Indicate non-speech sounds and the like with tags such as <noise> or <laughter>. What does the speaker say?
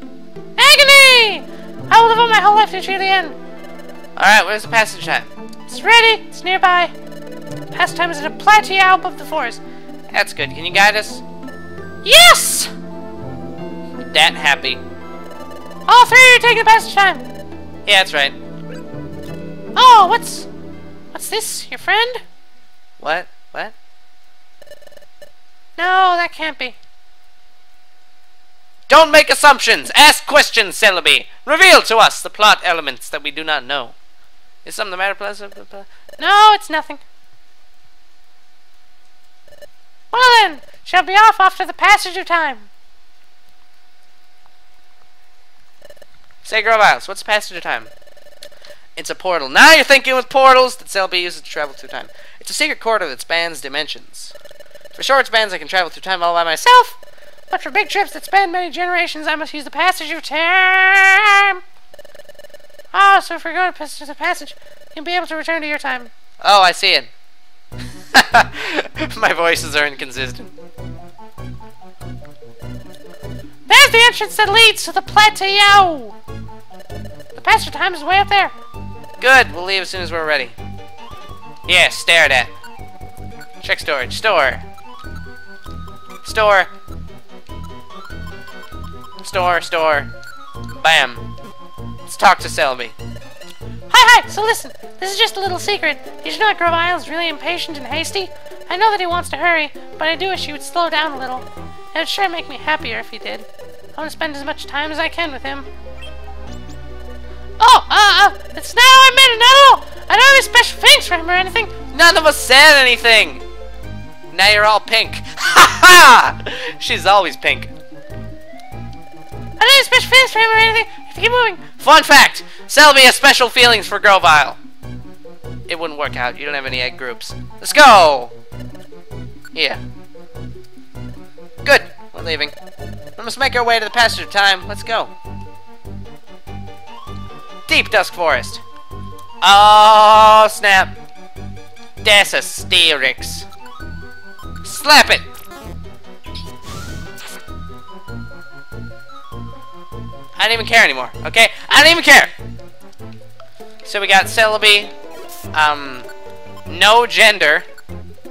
Agony! I will devote my whole life to the end. Alright, where's the passage time? It's ready. It's nearby. Pastime is in a plateau of the forest. That's good. Can you guide us? Yes! Dat happy. All three of you taking the passage time. Yeah, that's right. Oh, what's what's this? Your friend? What? What? No, that can't be. Don't make assumptions! Ask questions, Celebi! Reveal to us the plot elements that we do not know. Is something the matter, Plaza? No, it's nothing. Well then, shall be off after the passage of time. Say, Groviles, what's the passage of time? It's a portal. Now you're thinking with portals that Celebi uses to travel through time. It's a secret corridor that spans dimensions. For short spans, I can travel through time all by myself, But for big trips that span many generations, I must use the passage of time. Ah, so if we're going to pass the passage, you'll be able to return to your time. Oh, I see it. <laughs> My voices are inconsistent. There's the entrance that leads to the plateau. The of time is way up there. Good, we'll leave as soon as we're ready. Yeah, stared at. Check storage. Store. Store. Store, store. Bam. Let's talk to Celebi. So listen, this is just a little secret. Did you know that Grovyle is really impatient and hasty? I know that he wants to hurry, but I do wish he would slow down a little. It would sure make me happier if he did. I want to spend as much time as I can with him. Oh, uh, uh, it's now I made it all. I don't have any special things for him or anything. None of us said anything! Now you're all pink. Ha ha! She's always pink. I don't have any special feelings for him or anything. Keep moving. Fun fact! Celebi has special feelings for Grovyle. It wouldn't work out. You don't have any egg groups. Let's go! Yeah. Good. We're leaving. We must make our way to the passage of time. Let's go. Deep Dusk Forest. Oh, snap. That's a Steelix. Slap it! I don't even care anymore, okay? I don't even care! So we got Celebi, um, no gender.